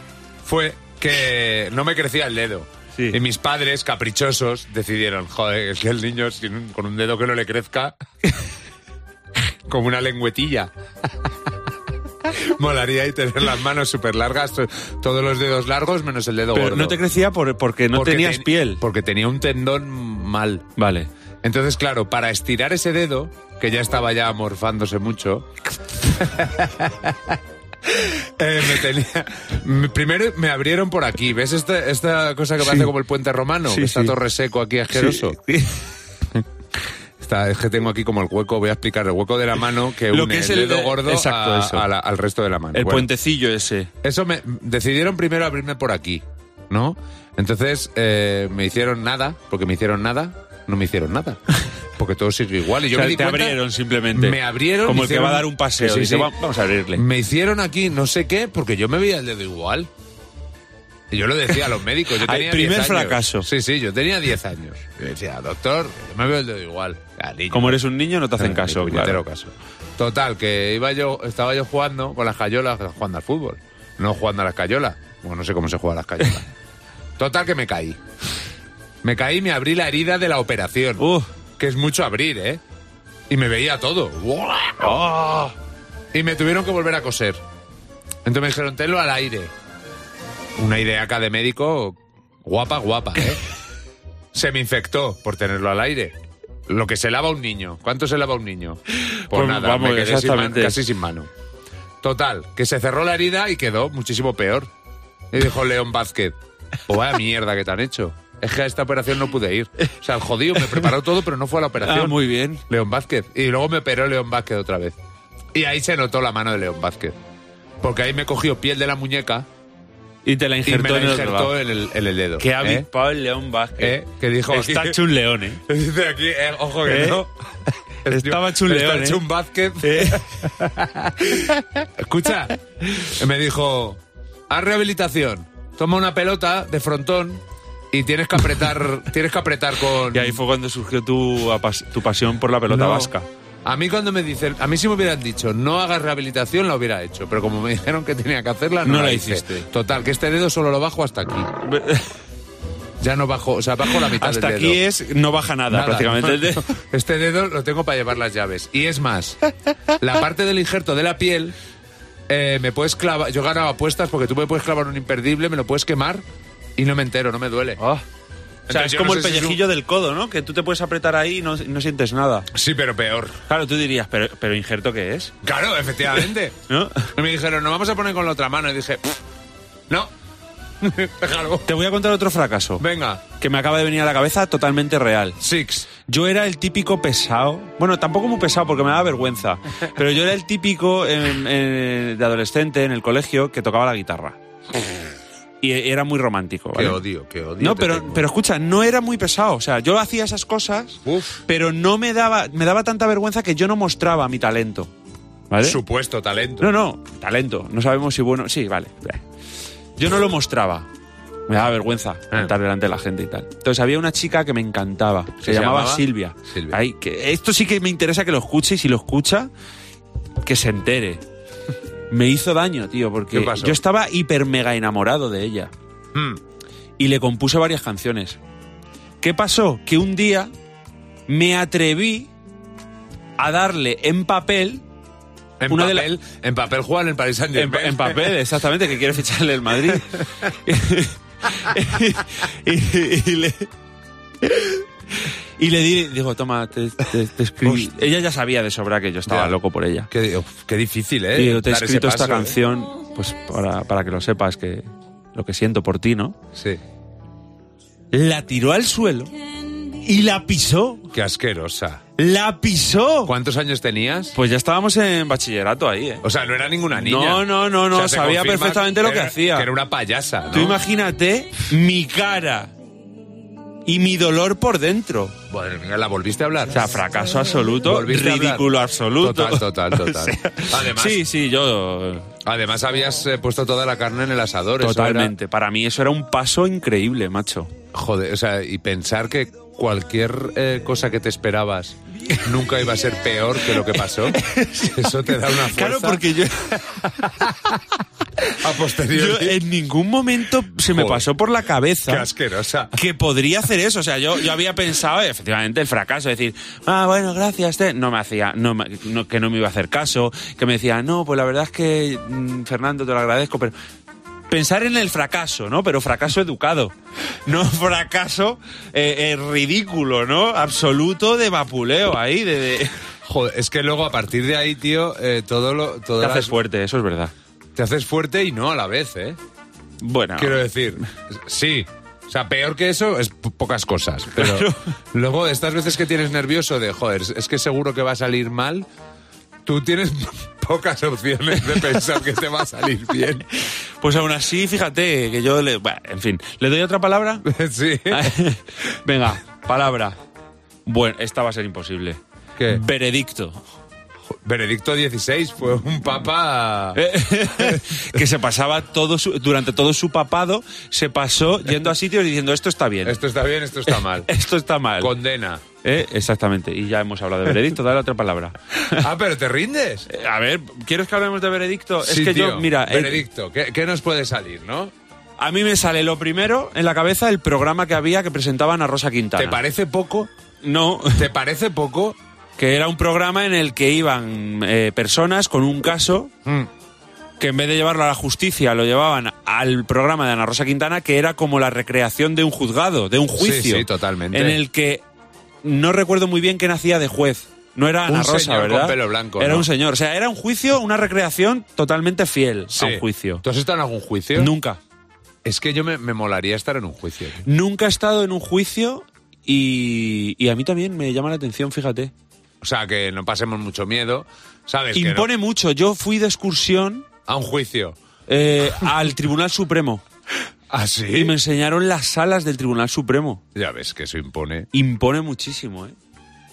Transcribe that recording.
fue que no me crecía el dedo. Sí. Y mis padres, caprichosos, decidieron, joder, es que el niño sin un- con un dedo que no le crezca, como una lengüetilla. Molaría y tener las manos súper largas, to- todos los dedos largos menos el dedo Pero gordo. no te crecía por- porque no Porque tenías ten- piel. Porque tenía un tendón mal. Vale. Entonces, claro, para estirar ese dedo, que ya estaba ya amorfándose mucho, eh, me tenía- me- primero me abrieron por aquí. ¿Ves esta, esta cosa que parece como el puente romano? Sí, que está sí. todo reseco aquí, asqueroso. Está- es que tengo aquí como el hueco, voy a explicar, el hueco de la mano que Lo une que es el, el- dedo gordo exacto, a- eso. a la- al resto de la mano. El Bueno. puentecillo ese. Eso me decidieron primero abrirme por aquí, ¿no? Entonces eh, me hicieron nada, porque me hicieron nada, no me hicieron nada, porque todo sirvió igual. Y yo O sea, me di te cuenta- abrieron simplemente. Me abrieron, Como el que hicieron- va a dar un paseo. Sí, sí, dice, sí. "Va- Vamos a abrirle. Me hicieron aquí no sé qué, porque yo me veía el dedo igual. Y yo lo decía a los médicos. Yo Ay, tenía primer 10 años. fracaso. Sí, sí, yo tenía 10 años. Yo decía, doctor, yo me veo el dedo igual. Ya, niño. Como eres un niño, no te hacen Ni caso. puñetero claro. caso. Total, que iba yo, estaba yo jugando con las cayolas, jugando al fútbol. No jugando a las cayolas. Bueno, no sé cómo se juega a las cayolas. Total, que me caí. Me caí y me abrí la herida de la operación. Uf. Que es mucho abrir, ¿eh? Y me veía todo. ¡Buah! ¡Oh! Y me tuvieron que volver a coser. Entonces me dijeron, tenlo al aire. Una idea acá de médico guapa, guapa, ¿eh? se me infectó por tenerlo al aire. Lo que se lava un niño. ¿Cuánto se lava un niño? Pues, Pues nada, vamos, me quedé sin mano- exactamente. casi sin mano. Total, que se cerró la herida y quedó muchísimo peor. Y dijo León Vázquez, o vaya mierda que te han hecho. Es que a esta operación no pude ir. O sea, el jodido me preparó todo, pero no fue a la operación. Ah, muy bien. León Vázquez. Y luego me operó León Vázquez otra vez. Y ahí se notó la mano de León Vázquez. Porque ahí me cogió piel de la muñeca Y te la y me injertó la en el otro lado. injertó en el, en el dedo. Que ha ¿Eh? vispado el León Vázquez. ¿Eh? Que dijo... Está hecho un león, ¿eh? Dice aquí, eh, ojo que ¿Eh? no. Estaba hecho un león, Está hecho ¿eh? un Vázquez. Escucha. Me dijo, haz rehabilitación. Toma una pelota de frontón y tienes que apretar, tienes que apretar con... Y ahí fue cuando surgió tu, apas- tu pasión por la pelota No. vasca. A mí cuando me dicen, a mí si me hubieran dicho no hagas rehabilitación, la hubiera hecho, pero como me dijeron que tenía que hacerla, no, No la hice. hiciste. Total, que este dedo solo lo bajo hasta aquí. Ya no bajo, o sea, bajo la mitad Hasta del aquí dedo. es, no baja nada, Nada. prácticamente. El de- Este dedo lo tengo para llevar las llaves. Y es más, la parte del injerto de la piel eh, me puedes clavar. Yo ganaba apuestas porque tú me puedes clavar un imperdible, me lo puedes quemar y no me entero, no me duele. O Ah. sea, Entonces, es yo como no el sé si es un- pellejillo del codo, ¿no? Que tú te puedes apretar ahí y no, no sientes nada. Sí, pero peor. Claro, tú dirías, pero, pero injerto qué es, Claro, efectivamente. ¿no? Y me dijeron, nos vamos a poner con la otra mano. Y dije, "Pff, no. Déjalo. Te voy a contar otro fracaso Venga, que me acaba de venir a la cabeza totalmente real. Six. Yo era el típico pesado. Bueno, tampoco muy pesado porque me daba vergüenza. Pero yo era el típico en- en- de adolescente en el colegio que tocaba la guitarra. Y e- era muy romántico. ¿vale? Qué odio, qué odio. No, te pero, tengo. pero escucha, no era muy pesado. O sea, yo hacía esas cosas, Uf. pero no me daba, me daba tanta vergüenza que yo no mostraba mi talento. ¿Vale? Supuesto talento. No, no, talento. No sabemos si bueno. Sí, vale. Yo no lo mostraba. Me daba vergüenza Ah. estar delante de la gente y tal. Entonces había una chica que me encantaba. ¿Se Se, llamaba, llamaba? Silvia. Silvia. Ay, que esto sí que me interesa que lo escuche y si lo escucha, que se entere. Me hizo daño, tío, porque ¿Qué pasó? yo estaba hiper mega enamorado de ella Mm. y le compuse varias canciones. ¿Qué pasó? Que un día me atreví a darle en papel En, Una de la- papel, en papel juegan en Paris Saint en, Germain. en papel, exactamente, que quiere ficharle el Madrid. y, y- y le, y le di, digo, toma, te, te- te escribí. Ella ya sabía de sobra que yo estaba Ya. loco por ella. Qué, uf, qué difícil, ¿eh? Y digo, te he Dar ese escrito esta paso, ¿eh? canción, pues para, para que lo sepas, que lo que siento por ti, ¿no? Sí. La tiró al suelo y la pisó. Qué asquerosa. ¡La pisó! ¿Cuántos años tenías? Pues ya estábamos en bachillerato ahí, ¿eh? O sea, no era ninguna niña. No, no, no, no, O sea, te sabía confirma perfectamente lo que era- hacía. Que era una payasa, ¿no? Tú imagínate mi cara y mi dolor por dentro. Madre mía, la volviste a hablar. O sea, fracaso absoluto, Volviste a hablar. ridículo absoluto. Total, total, total. O sea, Además- sí, sí, yo Además, habías eh, puesto toda la carne en el asador. eso era- totalmente. Para mí eso era un paso increíble, macho. Joder, o sea, y pensar que cualquier eh, cosa que te esperabas nunca iba a ser peor que lo que pasó. Eso te da una fuerza. Claro, porque yo, a yo eh, posteriori. en ningún momento se me Joder. pasó por la Qué cabeza asquerosa. que podría hacer eso. O sea, yo, yo había pensado, efectivamente, el fracaso, decir, ah, bueno, gracias, te-". no me hacía, no, me- no- que no me iba a hacer caso, que me decía, no, pues la verdad es que, mm, Fernando, te lo agradezco, pero pensar en el fracaso, ¿no? Pero fracaso educado, no fracaso eh, eh, ridículo, ¿no? Absoluto de vapuleo ahí, de... de- Joder, es que luego a partir de ahí, tío, eh, todo lo. Te todas haces las- fuerte, Ah. eso es verdad. te haces fuerte y no a la vez, ¿eh? Bueno, Quiero decir, sí. O sea, peor que eso es po- pocas cosas. Pero luego, de estas veces que tienes nervioso de, joder, es que seguro que va a salir mal, tú tienes pocas opciones de pensar que te va a salir bien. pues aún así, fíjate que yo le... Bueno, en fin, ¿le doy otra palabra? Sí. Ah, Venga, palabra. Bueno, esta va a ser imposible. ¿Qué? Veredicto. Benedicto XVI fue un papa... Eh. que se pasaba todo su- durante todo su papado, se pasó yendo a sitios diciendo esto está bien, Esto está bien, esto está mal. esto está mal. Condena. Eh, Exactamente, y ya hemos hablado de veredicto, dale otra palabra. Ah, pero te rindes. Eh, A ver, ¿quieres que hablemos de veredicto? Sí, es que tío. yo, mira, eh, Benedicto, ¿qué, qué nos puede salir, no? a mí me sale lo primero en la cabeza el programa que había que presentaban a Rosa Quintana. ¿Te parece poco? No, ¿Te parece poco? que era un programa en el que iban eh, personas con un caso Mm. que en vez de llevarlo a la justicia lo llevaban al programa de Ana Rosa Quintana, que era como la recreación de un juzgado, de un juicio. sí, totalmente. En el que no recuerdo muy bien quién hacía de juez. No era Un Ana Rosa, señor con ¿verdad? pelo blanco, Era ¿no? un señor. O sea, era un juicio, una recreación totalmente fiel a un juicio. ¿Tú has estado en algún juicio? Nunca. Es que yo me, me molaría estar en un juicio. tío. Nunca he estado en un juicio y, y a mí también me llama la atención, fíjate. O sea, que no pasemos mucho miedo. ¿Sabes? que no- Impone mucho. Yo fui de excursión a un juicio. eh, al Tribunal Supremo ¿Así? y me enseñaron las salas del Tribunal Supremo. Ya ves que eso impone. impone muchísimo, ¿eh?